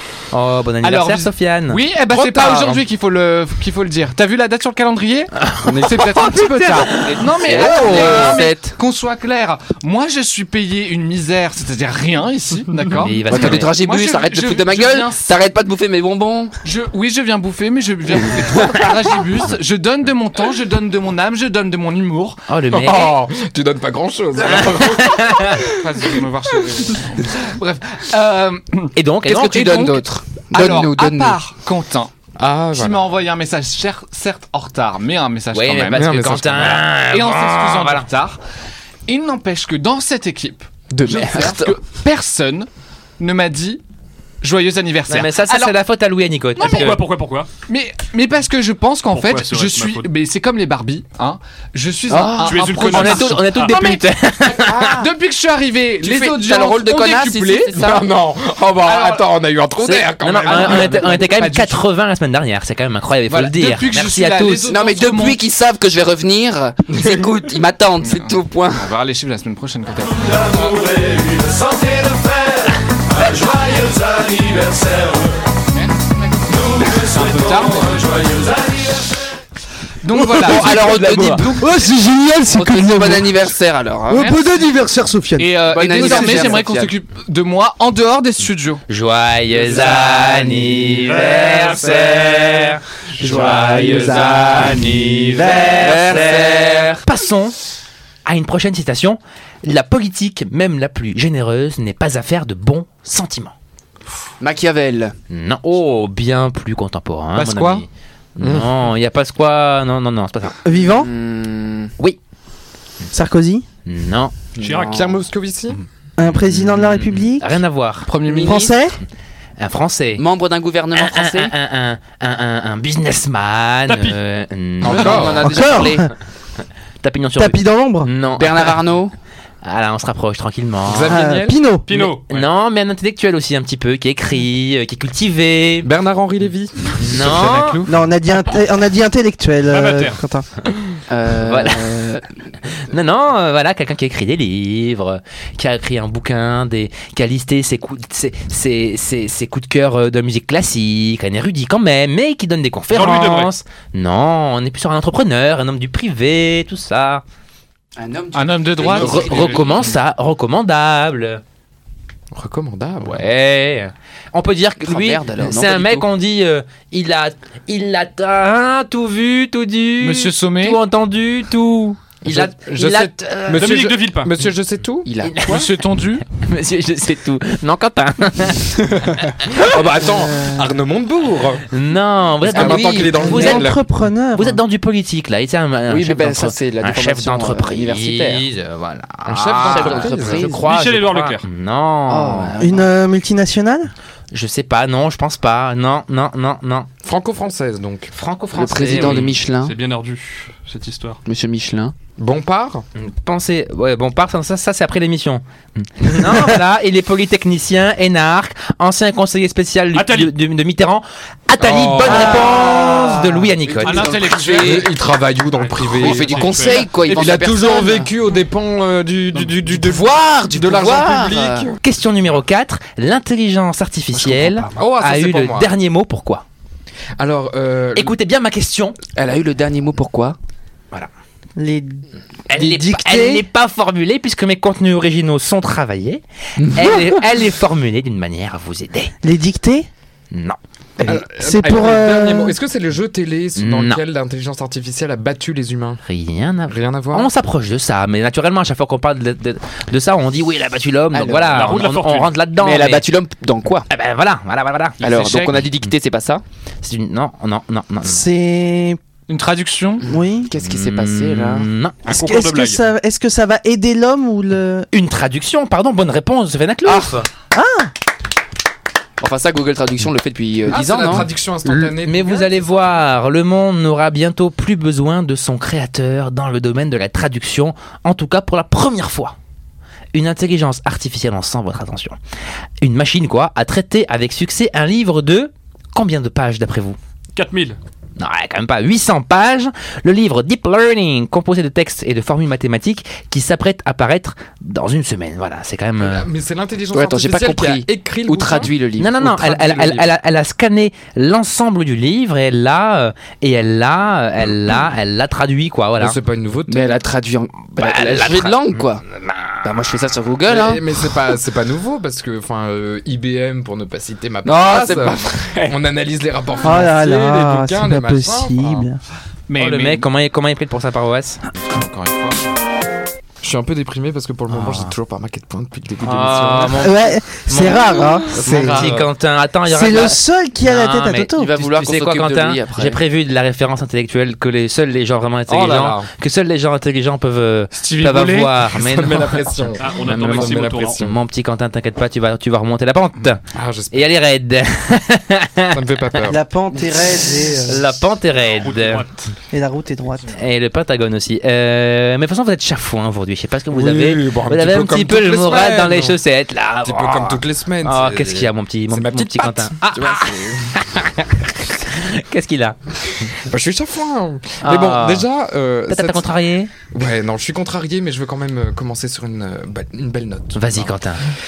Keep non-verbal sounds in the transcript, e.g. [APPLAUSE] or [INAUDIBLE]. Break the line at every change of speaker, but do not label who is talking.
Oh, bon anniversaire,
Alors, vous-
Sofiane.
Oui, eh ben
Trop
c'est pas
tard.
aujourd'hui qu'il faut le qu'il faut le dire. T'as vu la date sur le calendrier C'est peut-être un petit peu tard. Non mais attendez, non, mais qu'on soit clair. Moi, je suis payé une misère, c'est-à-dire rien ici, d'accord
Mais il va se
Attends,
calmer.
les dragibus,
Moi, je-
arrête de
je-
foutre de ma
je
gueule
viens-
T'arrêtes pas de bouffer mes bonbons
Je, oui, je viens bouffer, mais je viens bouffer trois dragibus. Je donne de mon temps, je donne de mon âme, je donne de mon humour.
Oh, le mec.
[LAUGHS] Oh, tu donnes pas grand chose.
Enfin, je vais me voir chez- Bref. Euh,
Et donc, et
Qu'est-ce que
donc
tu
et
donnes
donc-
d'autre
alors,
Donne-nous,
à
donne-nous
part Quentin,
Ah,
qui m'a envoyé un message, cher- certes en retard, mais un message
Oui,
quand
mais
même.
parce
Non,
que
mais ça, je
Quentin.
et en s'excusant
Ah, voilà.
du retard. Il n'empêche que dans cette équipe,
De
je
merde.
que personne ne m'a dit joyeux anniversaire.
Non, mais ça, ça
Alors,
c'est la faute à Louis et Nicotte. parce que-
Pourquoi, pourquoi, pourquoi
mais, mais parce que je pense qu'en
Pourquoi
fait,
ça aurait
je
été ma
suis.
faute
Mais c'est comme les Barbies, hein. Je suis un- un.
Ah.
[LAUGHS]
Tu es
un
une
produit-
on est
connasse.
tous, on est tous
Ah.
des
Non, mais-
putes.
Depuis que je suis arrivé,
Tu
les
fais- t'as
audiences
le rôle de
ont
connasse ici,
décuplé.
c'est ça
Non, non. Oh, bah,
Alors-
attends, on a eu un trou
C'est-
d'air quand
non, non,
même.
on, on était, on était quand
Pas
même
du tout.
80 la semaine dernière, c'est quand même incroyable, il faut
Voilà,
le dire.
depuis que je
Merci
suis
à
là, les
tous.
autres-
Non mais
Comment-
depuis qu'ils savent que je vais revenir, ils écoutent, ils m'attendent, c'est tout point.
On verra les chiffres la semaine prochaine quand même. Un peu tard, mais- Donc voilà.
Bon alors on te dit
Oh, c'est génial, c'est
on te dit bon anniversaire alors. hein.
Bon anniversaire, Sofiane.
Et, euh,
Bon
et désormais,
anniversaire,
j'aimerais qu'on
Sofiane.
s'occupe de moi en dehors des studios.
Joyeux anniversaire. Joyeux anniversaire. Passons à une prochaine citation. La politique, même la plus généreuse, n'est pas affaire de bons sentiments.
Machiavel.
Non. Oh, bien plus contemporain. mon
Pasqua
ami. Non, il y a pas quoi. Non, non, non, c'est pas ça.
Vivant
Hmm,
Sarkozy
Non,
Chirac.
Pierre Moscovici
Un président de la République
rien à voir.
Premier ministre.
Français
Un Français.
Membre d'un gouvernement
Un, un,
français.
un, un, un, un, un businessman.
Tapi.
euh, non.
Encore.
On en a déjà
Encore
parlé.
Tapignon sur
Tapis dans l'ombre
rue. Non.
Bernard Arnault.
[LAUGHS] Ah là, on se rapproche tranquillement.
Xavier
Euh,
Niel
Pinault
Pino.
Mais- Non, mais un intellectuel aussi un petit peu, qui écrit, euh, qui est cultivé.
Bernard-Henri Lévy Sofiane
Non.
Aclou
Non, on a dit, inte- on a dit intellectuel, euh,
Amateur.
Quentin.
Euh,
Voilà. Non, non, euh, voilà, quelqu'un qui a écrit des livres, qui a écrit un bouquin, des, qui a listé ses coups, ses, ses, ses- ses coups de cœur euh, de musique classique, un érudit quand même, mais qui donne des conférences. Non, on est plus sur un entrepreneur, un homme du privé, tout ça.
Un homme.
Un homme de droite
Re- recommence à recommandable.
Recommandable.
Ouais. On peut dire que
Ah,
lui,
merde, alors, non,
c'est
pas
un
du
mec,
tout.
on dit, euh, il a, il a hein, tout vu, tout dit,
Monsieur Sommet
tout entendu, tout. Il
Je-
a,
je
il a-
sais-
euh,
Monsieur,
Dominique
je...
de Villepin.
Monsieur, je sais tout.
Il a.
Monsieur Tondu
[LAUGHS] Monsieur, je sais tout. Non,
[LAUGHS]
Quentin.
Oh bah attends,
Euh,
Arnaud Montebourg.
Non, vous êtes,
Ah
dans,
oui,
maintenant qu'il est dans le
bah vous
vous
êtes-
Entrepreneur.
vous êtes dans du politique là. Il était un, un
Oui, mais
chef
ben,
d'entre-
ça, c'est la
un chef
déformation, euh,
d'entreprise.
universitaire.
euh, Voilà.
Un chef d'entreprise.
Je crois.
Michel
je
Édouard
crois.
Leclerc.
Non.
Ah.
Une euh, multinationale
Je sais pas. Non, je pense pas. Non, non, non, non.
Franco-française donc.
Franco-français.
Le président
oui.
de Michelin,
C'est bien ardu, cette histoire.
monsieur Michelin.
Bon part.
Mm. Pensez, ouais, bon, par ça, ça c'est après l'émission. Mm. non, voilà, il est polytechnicien, énarque, ancien conseiller spécial du-
Attali.
du- de, de Mitterrand. Attali,
Oh. Ah,
bonne
Ah.
réponse de Louis Anicotte.
Un
dans le
intellectuel.
privé.
Il travaille où dans le privé
Il fait du
Et
conseil, quoi. Il,
Il,
vend sa
a toujours
personne.
vécu aux dépens euh, du, du, du, du- de-
pouvoir, du
de l'argent
pouvoir.
public.
Question numéro 4, l'intelligence artificielle
Oh, ah, ça,
a
c'est
eu
pour
le
moi.
dernier mot, pourquoi
Alors, euh,
Écoutez bien ma question,
Elle a eu le dernier mot. Pourquoi
Les
elle
Des
n'est pas-
dictées
elle n'est pas formulée puisque mes contenus originaux sont
[LAUGHS]
travaillés, elle, est, elle est formulée d'une manière à vous aider.
les dictées
Non.
euh,
c'est
elle a
pour,
eu le
euh,
dernier mot. Est-ce que c'est le jeu télé
Non.
dans lequel l'intelligence artificielle a battu les humains
Rien à
Rien à voir.
On s'approche de ça, mais naturellement, à chaque fois qu'on parle de, de- de ça, on dit oui, elle a battu l'homme, donc
Alors,
voilà,
la
on,
roue de la
on- on
fortune.
rentre là-dedans.
Mais elle a
mais-
battu l'homme dans quoi
Eh ben voilà, voilà, voilà. voilà.
Alors,
s'échec.
donc on a dit dictée, c'est pas ça
C'est une. Non, non, non, non. non.
C'est
Une traduction
oui.
Qu'est-ce qui s'est passé là
Mm, Non.
Un
Est-ce que,
concours de
est-ce que
blagues.
ça, est-ce que ça va aider l'homme ou le
Une traduction, pardon, bonne réponse, Fenaclouf.
Enfin, ça, Google Traduction le fait depuis euh,
Ah,
10
c'est
ans,
la
non
traduction instantanée.
Mais vous allez voir, le monde n'aura bientôt plus besoin de son créateur dans le domaine de la traduction, en tout cas pour la première fois. Une intelligence artificielle, on sent votre attention. Une machine, quoi, a traité avec succès un livre de. Combien de pages d'après vous
4000.
Non, ouais, quand même pas 800 pages. Le livre Deep Learning, composé de textes et de formules mathématiques, qui s'apprête à paraître dans une semaine. Voilà, c'est quand même.
Ah,
euh,
Mais c'est l'intelligence
Ouais, attends, j'ai pas
artificielle qui a
compris.
écrit le
Ou
bouquin
traduit le livre
Non, non, non,
Ou
elle, elle-
traduit le
elle- elle a, elle a scanné l'ensemble du livre et elle l'a, euh, et elle l'a, euh, elle l'a, elle l'a traduit, quoi,
Mais
voilà.
C'est pas une nouveauté.
Mais elle a traduit en. Bah, elle a
elle a
changé de
tra-
langue, quoi. Bah, moi, je fais ça sur Google, hein.
Mais, mais c'est pas c'est pas nouveau parce que enfin euh, IBM pour ne pas citer ma
Non,
place,
c'est pas
on analyse les rapports
Oh là
financiers, Ah, les
là,
bouquins,
c'est
les
pas
machins, enfin.
possible.
Mais
Oh, le mec, comment il, comment il est pris pour sa paroisse
Ah,
Je suis un peu déprimé parce que pour le moment, j'ai toujours pas marqué de point depuis le début de
Ah,
l'émission.
mon
Euh, Ouais, c'est
Mon-
rare, hein.
petit
C'est,
rare.
Quentin, attends, il y aura
c'est
de la-
le seul qui a la
Non,
tête à
mais
Toto.
il va
Tu-
vouloir
tu
qu'on
sais quoi,
s'occupe de
Quentin
lui après.
J'ai prévu de la référence intellectuelle que les seuls les gens vraiment intelligents,
Oh là là.
que seuls les gens intelligents peuvent, euh,
Stevie
peuvent
Boulet
avoir.
Ça
Mais
me met
non.
la pression.
Ah, on
Ah,
attend
mais
Maxime
on met
au
la
tournant.
pression.
Mon petit Quentin, t'inquiète pas, tu vas, tu vas remonter la pente.
[LAUGHS] Ah, j'espère.
Et elle est raide.
Ça me fait pas peur.
La pente est raide et, euh,
La pente est
Route de
raide.
droite.
et la route est droite.
Et le Pentagone aussi. Euh, mais de toute façon, vous êtes chafouin aujourd'hui. Je sais pas ce que vous
Oui,
avez.
bon, un
vous avez un
comme
petit peu
toutes
le
les
moral
semaines.
dans les chaussettes là.
Un petit peu comme toutes les semaines.
Oh,
c'est-
qu'est-ce qu'il y a, mon petit, mon,
c'est ma
mon
petite
petit
patte.
Quentin Ah,
Tu vois, c'est-
[LAUGHS] qu'est-ce qu'il a
Bah, je suis chafouin.
Ah.
Mais bon, déjà. euh,
Peut-être t'as
cette-
contrarié
Ouais, non, je suis contrarié, mais je veux quand même euh, commencer sur une, euh, ba- une belle note.
Vas-y,
Hein.
Quentin.